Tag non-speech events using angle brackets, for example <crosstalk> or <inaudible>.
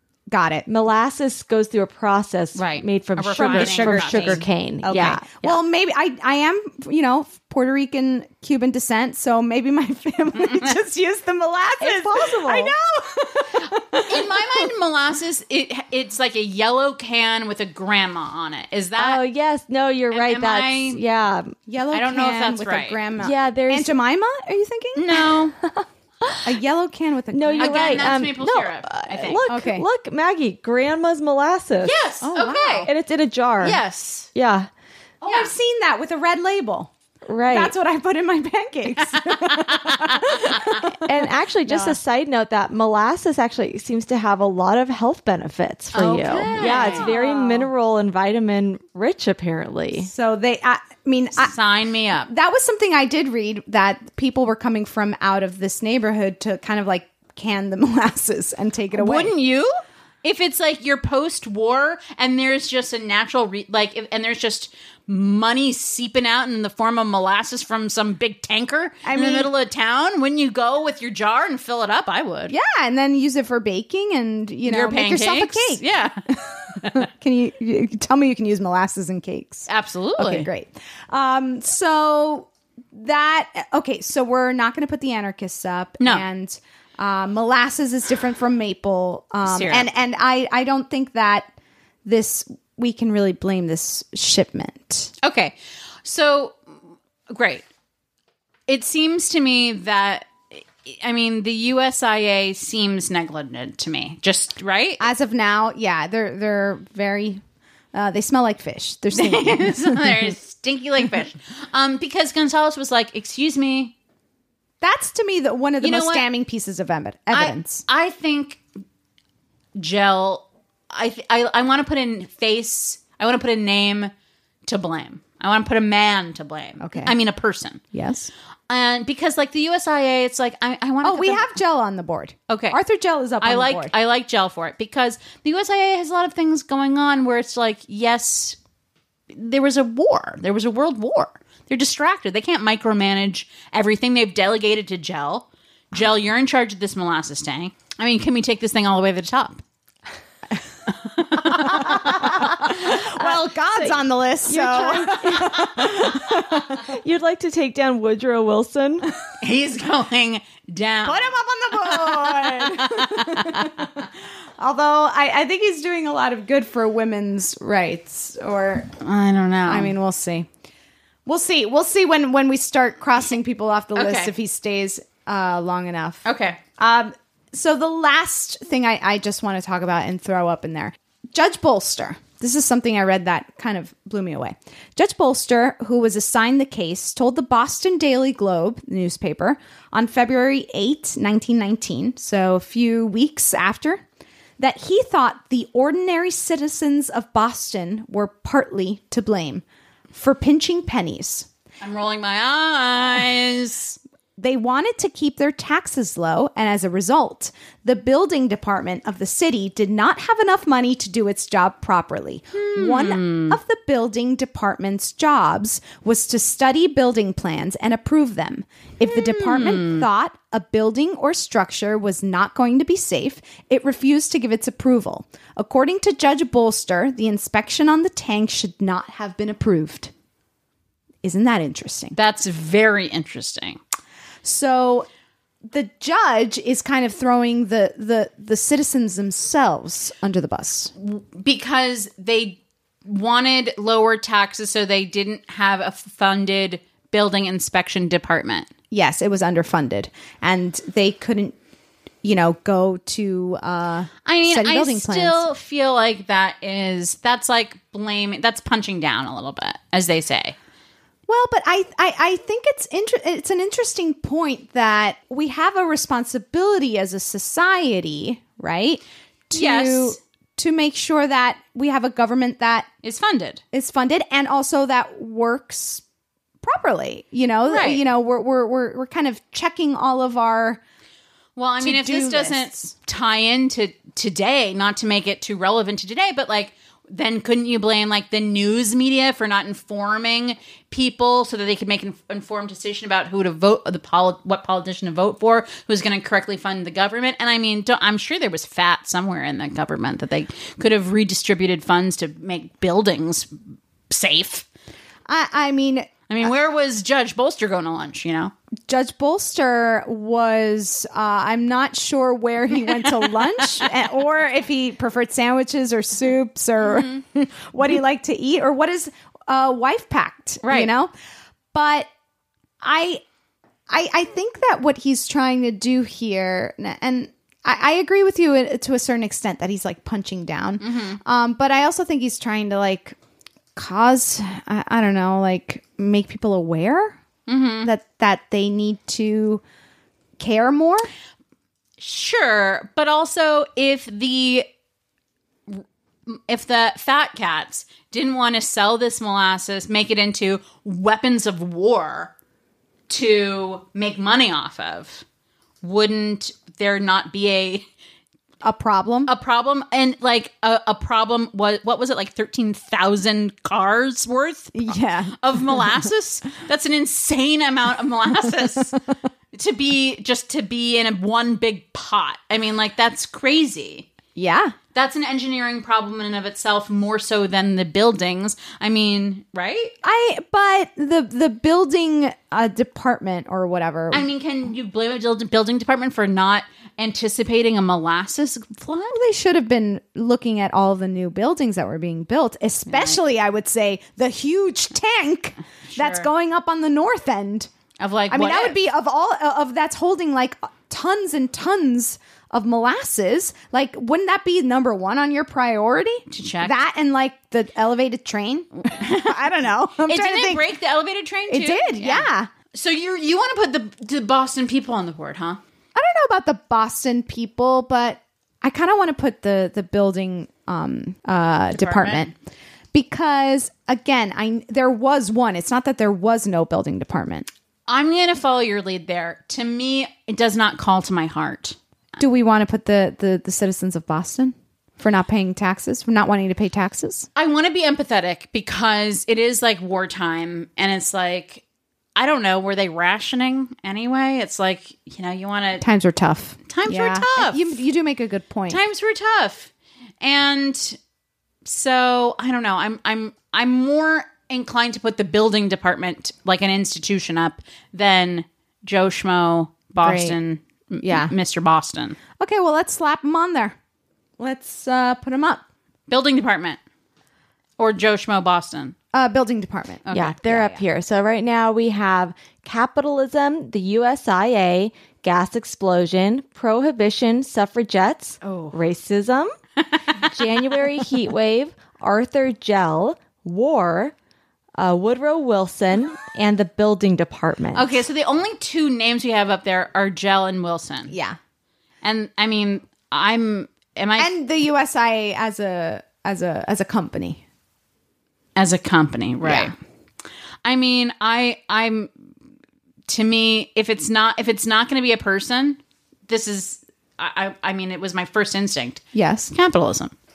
Got it. Molasses goes through a process right. made from A sugar refining from process. sugar cane. Yeah. Well, maybe I I am, you know, Puerto Rican Cuban descent, so maybe my <laughs> family Mm-hmm. just used the molasses. It's <laughs> possible. I know. In my mind, molasses it it's like a yellow can with a grandma on it. Is that Oh yes, no, you're right. am That's I- yeah. Yellow I don't know if can that's with right. a grandma. Yeah, there's- Aunt Jemima, are you <laughs> thinking? no? A yellow can with a No, you're Again, right. that's um, maple no, syrup. I think. Look, Okay. look, Maggie, grandma's molasses. Yes. okay. and it's in a jar. Yes. Yeah. Oh, I've seen that with a red label. Right. That's what I put in my pancakes. <laughs> and actually, just a side note that molasses actually seems to have a lot of health benefits for you. Yeah, it's very mineral and vitamin rich, apparently. so they I mean, I, Sign me up. that was something I did read that people were coming from out of this neighborhood to kind of like can the <laughs> molasses and take it away. Wouldn't you? If it's like you're post war and there's just a natural, re- like, if, and there's just money seeping out in the form of molasses from some big tanker I in mean- the middle of town, when you go with your jar and fill it up, I would. Yeah, and then use it for baking and, you know, Your make yourself a pancakes? cake. Yeah. <laughs> can you, you tell me you can use molasses in cakes? Absolutely. Okay, great. Um, so that okay, so we're not going to put the anarchists up. No. and uh, molasses is different from maple. Um, Syrup. and and I I don't think that this we can really blame this shipment. Okay. So great. It seems to me that I mean the USIA seems negligent to me. Just right? As of now, yeah, they're they're very uh, they smell like fish. <laughs> <laughs> They're stinky. <laughs> So They're stinky like fish. Um, because Gonzalez was like, "Excuse me, That's to me the one of the You know most what? damning pieces of evi- I- evidence. I, think Jill. I th- I, I want to put in face. I want to put a name to blame. I want to put a man to blame. Okay. I mean a person. yes. And because like the USIA, it's like I, I want. Oh, we have gel on the board. Okay. Arthur Gel is up. I on like the board. I like gel for it because the USIA has a lot of things going on where it's like, yes, there was a war. There was a world war. They're distracted. They can't micromanage everything. They've delegated to gel. Gel, you're in charge of this molasses tank. I mean, can we take this thing all the way to the top? Uh, well, God's on the list, so <laughs> You'd like to take down Woodrow Wilson? He's going down. Put him up on the board. <laughs> Although I, I think he's doing a lot of good for women's rights, or I don't know. I mean, we'll see. We'll see. We'll see when when we start crossing people off the Okay. list if he stays uh, long enough. Okay. Um, so the last thing I, I just want to talk about and throw up in there Judge Bolster. This is something I read that kind of blew me away. Judge Bolster, who was assigned the case, told the Boston Daily Globe newspaper on February 8, 1919, so a few weeks after, that he thought the ordinary citizens of Boston were partly to blame for pinching pennies. I'm rolling my eyes. They wanted to keep their taxes low, and as a result, the building department of the city did not have enough money to do its job properly. One of the building department's jobs was to study building plans and approve them. If the department thought a building or structure was not going to be safe, it refused to give its approval. According to Judge Bolster, the inspection on the tank should not have been approved. Isn't that interesting? That's very interesting. So the judge is kind of throwing the the the citizens themselves under the bus. because they wanted lower taxes so they didn't have a funded building inspection department Yes, it was underfunded and they couldn't you know go to uh i mean study i building still plans. feel like that is that's like blaming that's punching down a little bit as they say Well, but I I, I think it's inter- it's an interesting point that we have a responsibility as a society, right? To Yes. to make sure that we have a government that is funded is funded and also that works properly. You know, Right. you know, we're we're we're we're kind of checking all of our well i mean if this To-do lists. doesn't tie into today not to make it too relevant to today but like then couldn't you blame like the news media for not informing people so that they could make an informed decision about who to vote the poli- what politician to vote for who's going to correctly fund the government and i mean don't, i'm sure there was fat somewhere in the government that they could have redistributed funds to make buildings safe I, I mean, i mean where was judge bolster going to lunch you know Judge Bolster was, uh, I'm not sure where he went to lunch eh, or if he preferred sandwiches or soups or <laughs> what he liked to eat or what his uh, wife packed, you Right. know? But I, I, I think that what he's trying to do here, n- and I, I agree with you eh, to a certain extent that he's like punching down. Um, but I also think he's trying to like cause, I, I don't know, like make people aware that that they need to care more. Sure, but also if the if the fat cats didn't want to sell this molasses, make it into weapons of war to make money off of, wouldn't there not be a a problem. A problem, and like a, a problem was what was it like thirteen thousand cars worth? Yeah, <laughs> of molasses. That's an insane amount of molasses to be just to be in a, one big pot. I mean, like that's crazy. Yeah, that's an engineering problem in and of itself, more so than the buildings. I mean, right? I but the the building uh, department or whatever. I mean, can you blame a build- building department for not anticipating a molasses flood? Well, they should have been looking at all the new buildings that were being built, especially I would say the huge tank sure. that's going up on the north end. Of like, I mean, that would be of all uh, of that's holding like uh, tons and tons of molasses. Like, wouldn't that be number one on your priority to check that and like the elevated train? <laughs> I don't know. I'm it didn't break the elevated train. Too? It did. Yeah. yeah. So you you want to put the the Boston people on the board, huh? I don't know about the Boston people, but I kind of want to put the the building um uh department. department because again, I there was one. It's not that there was no building department. I'm going to follow your lead there. To me, it does not call to my heart. Do we want to put the, the, the, citizens of Boston for not paying taxes, for not wanting to pay taxes? I want to be empathetic because it is like wartime and it's like, I don't know, were they rationing anyway? It's like, you know, you want to. Times were tough. Times yeah. were tough. Uh, You, you do make a good point. Times were tough. And so I don't know. I'm, I'm, I'm more inclined to put the building department like an institution up than Joe Schmo, Boston, Great. yeah, m- Mr. Boston. Okay, well let's slap him on there. Let's uh, put him up. Building department or Joe Schmo, Boston. Uh, building department. Okay. Yeah, they're yeah, up yeah. here. So right now we have capitalism, the USIA, gas explosion, prohibition, suffragettes, oh. racism, January heat wave, Arthur Gell, war, uh, Woodrow Wilson, and the building department. Okay, so the only two names we have up there are Gel and Wilson. Yeah, and I mean, I'm am I and the USI as a as a as a company, as a company, right? Yeah. I mean, I I'm to me, if it's not if it's not going to be a person, this is. I, I mean, it was my first instinct. Yes. Capitalism.